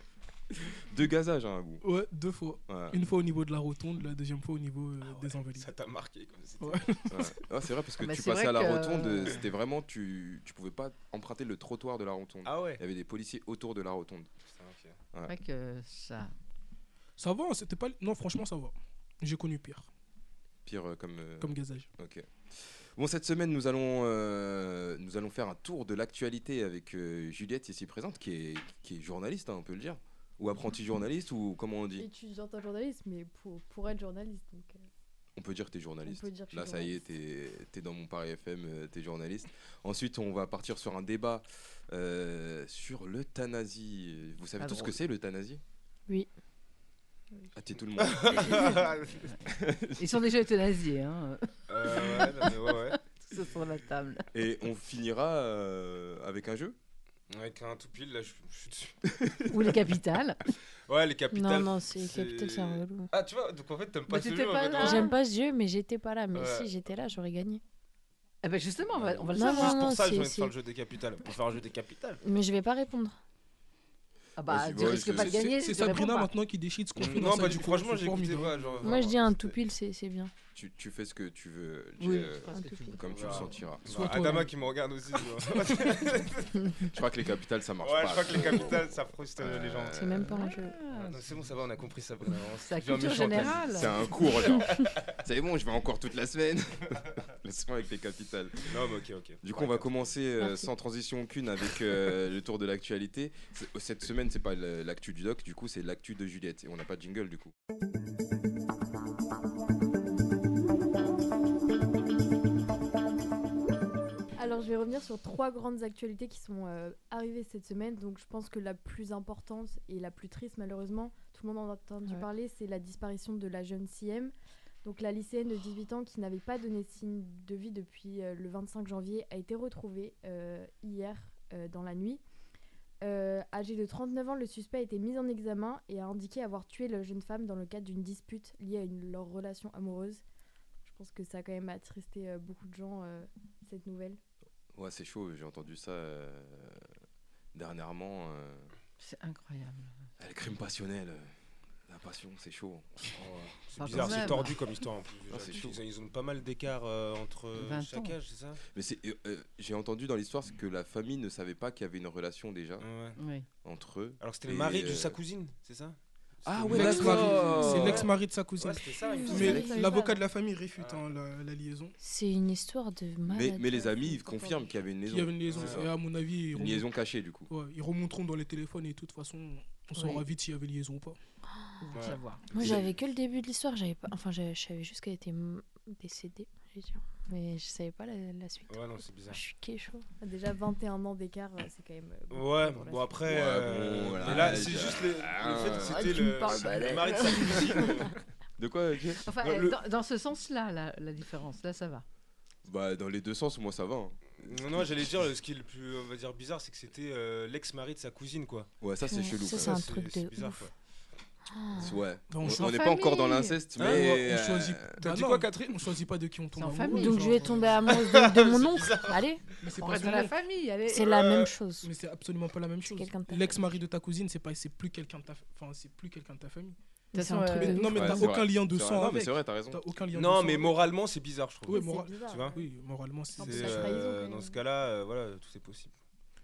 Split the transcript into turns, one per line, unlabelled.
Deux gazages, hein, Abou.
Ouais, deux fois.
Ouais.
Une fois au niveau de la rotonde, la deuxième fois au niveau euh,
ah ouais,
des invalides.
Ça t'a marqué comme c'était-
Ouais.
Ouais. Ah, c'est vrai parce que
Ah bah,
tu
c'est
passais à
vrai
la
que- euh,
rotonde, euh, c'était vraiment tu tu pouvais pas emprunter le trottoir de la rotonde.
Ah ouais.
Il y avait des policiers autour de la rotonde.
Putain, ok.
C'est vrai que ça.
Ça va, hein, c'était pas. Non, franchement, ça va. J'ai connu pire
Pire euh, comme, euh,
comme gazage.
Ok. Bon, cette semaine, nous allons, euh, nous allons faire un tour de l'actualité avec euh, Juliette ici présente, qui est, qui est journaliste, hein, on peut le dire. Ou apprenti journaliste, ou comment on dit
Étudiante en journaliste, mais pour, pour être journaliste. Donc, euh,
On peut dire que t'es
on
journaliste.
peut dire que
Là,
je suis
ça y est,
journaliste.
t'es es dans mon Paris FM, euh, t'es journaliste. Ensuite, on va partir sur un débat euh, sur l'euthanasie. Vous savez
Ah,
Pas
tout ce
drôle.
que c'est, l'euthanasie
Oui.
Ah, t'es tout le monde.
Ils sont déjà euthanasiés, hein, euh,
Euh, ouais, non, mais ouais, ouais.
tous autour de la table.
Et on finira euh, avec un jeu
Avec un tout pile là, je je suis dessus.
Ou les capitales.
Ouais, les capitales.
Non, non, c'est
c'est-
Capital, c'est un relou.
Ah, tu vois, donc en fait, t'aimes pas
Mais
ce
t'étais
jeu, en
pas
fait, hein.
là. Ah.
ouais.
J'aime pas ce jeu, mais j'étais pas là. Mais
Ouais.
si j'étais là, j'aurais gagné.
Eh ben justement, on va, on va le
Non,
savoir.
Juste pour ça,
c'est-
je viens de
c'est-
faire le jeu des capitales. Pour faire un jeu des capitales.
Mais je vais pas répondre.
Ah bah,
Vas-y,
tu
ouais,
risques
je-
pas de
C'est-
gagner.
C'est
si tu réponds
Sabrina
pas.
maintenant qui décide ce qu'on fait dans
Non,
sa
bah
vie,
du
c'est
coup, franchement, j'écoutais
formidable.
pas. genre,
Moi, je
vraiment,
dis un
c'était-
tout pile, c'est c'est bien.
Tu, tu fais ce que tu veux,
Oui.
euh,
Un tout pile.
comme tu le
Voilà.
sentiras.
Bah,
Soit toi,
Adama
ouais.
qui me regarde aussi. tu vois.
Je crois que les capitales, ça marche
Ouais,
pas.
je crois que les capitales, ça frustre euh, les gens.
Euh,
C'est même pas un jeu.
Ah, non, c'est bon, ça va, on a compris ça.
C'est la culture générale.
C'est un cours, genre. C'est bon, je vais encore toute la semaine. Laisse-moi avec les capitales.
Non, mais ok, ok.
Du coup, on va
Ouais.
commencer euh,
Merci.
sans transition aucune avec euh, le tour de l'actualité. C'est- Cette semaine, c'est pas le- l'actu du doc, du coup, c'est l'actu de Juliette. Et on n'a pas de jingle, du coup.
euh. Alors, je vais revenir sur trois grandes actualités qui sont euh, arrivées cette semaine. Donc, je pense que la plus importante et la plus triste, malheureusement, tout le monde en a entendu
Ouais.
parler, c'est la disparition de la jeune CM. Donc, la lycéenne de 18 ans qui n'avait pas donné signe de vie depuis euh, le 25 janvier a été retrouvée euh, hier euh, dans la nuit. Euh, âgé de 39 ans, le suspect a été mis en examen et a indiqué avoir tué la jeune femme dans le cadre d'une dispute liée à une- leur relation amoureuse. Je pense que ça a quand même attristé euh, beaucoup de gens, euh, cette nouvelle.
Ouais, c'est chaud, j'ai entendu ça euh, dernièrement. euh,
C'est incroyable.
ah, les crimes passionnels. euh, La passion, c'est chaud.
Oh, C'est
Pas
bizarre,
quand
c'est
même.
tordu comme histoire en plus.
Ah, c'est
Ils-
chaud.
Ils, ont pas mal d'écart euh, entre euh,
20
chaque
ans.
âge, c'est ça
Mais c'est- euh, euh, j'ai entendu dans l'histoire que la famille ne savait pas qu'il y avait une relation déjà
Ouais.
Oui.
entre eux.
Alors que c'était le
Et,
mari de
euh,
sa cousine, c'est ça
Ah
C'était
ouais,
le mari-
d'accord.
C'est
Oh.
l'ex-mari de sa cousine.
Ouais, c'était ça. il me semble.
Mais
c'est vrai.
l'avocat de la famille réfute hein, la, la liaison.
C'est une histoire de malade.
Mais, mais les amis ils confirment qu'il y avait une
Il
liaison.
y avait une liaison.
C'est ça.
Et à mon avis, ils,
Une
remont-
liaison cachée, du coup.
ouais, ils remonteront dans les téléphones et de toute façon, on saura
Ouais.
vite s'il y avait liaison ou pas.
On va
Ouais.
savoir.
Moi, j'avais que le début de l'histoire. J'avais pas. Enfin, je je savais juste qu'elle était m- décédée. réfléchir. Mais je savais pas la, la suite.
Ouais, non, c'est bizarre.
Je Ah, suis kécho.
Déjà 21 ans d'écart, euh, c'est quand même. euh, beaucoup
Ouais,
de relations.
bon après.
Ouais,
euh,
bon, voilà,
mais là, c'est
déjà.
juste le, le
Ah,
fait que
ouais.
c'était
Ah, tu me
le,
parles
le
balègue.
mari de sa cousine.
De quoi, Jay
Enfin,
Non,
euh,
le-
dans, dans ce sens-là, la, la différence, là, ça va.
Bah, dans les deux sens, moi, ça va. hein.
Non, non, j'allais dire, ce qui est le plus, on va dire, bizarre, c'est que c'était euh, l'ex-mari de sa cousine, quoi.
Ouais, ça, c'est
Ouais,
chelou.
ça,
quand
c'est un
c'est-
truc
c'est
de
bizarre,
ouf.
quoi.
même. Ouais.
Bon,
On-
c'est
on
en
n'est pas encore
famille.
dans l'inceste,
Ah,
Hein,
mais.
on choisit.
euh,
T'as
Bah
dit
non,
quoi, Catherine
On choisit pas de qui on tombe
C'est en
amoureux.
famille.
Donc
genre,
je vais
euh,
tomber amoureuse de, de mon
C'est
oncle. Allez,
Mais c'est
On
pas
reste
son
dans la
oncle.
famille, allez. Ah,
c'est
Euh,
la même chose.
Mais c'est absolument pas la même chose.
quelqu'un de ta
L'ex-mari de ta cousine, c'est pas, c'est plus quelqu'un de ta, enfin, c'est plus quelqu'un de ta famille.
Mais
façon,
c'est un
euh,
truc
Mais
de
non,
ouf.
mais
Ouais,
t'as
c'est vrai.
aucun lien de
c'est vrai.
sang
Non, mais
avec.
c'est vrai, t'as raison.
T'as aucun lien.
Non,
de
mais
sang.
moralement, c'est bizarre, je trouve.
Oui,
C'est
moral-
bizarre,
tu vois.
ouais.
Oui, moralement, c'est.
En
C'est,
plus, la
euh,
trahison, quand
dans
même.
ce cas-là, euh, voilà, tout est possible.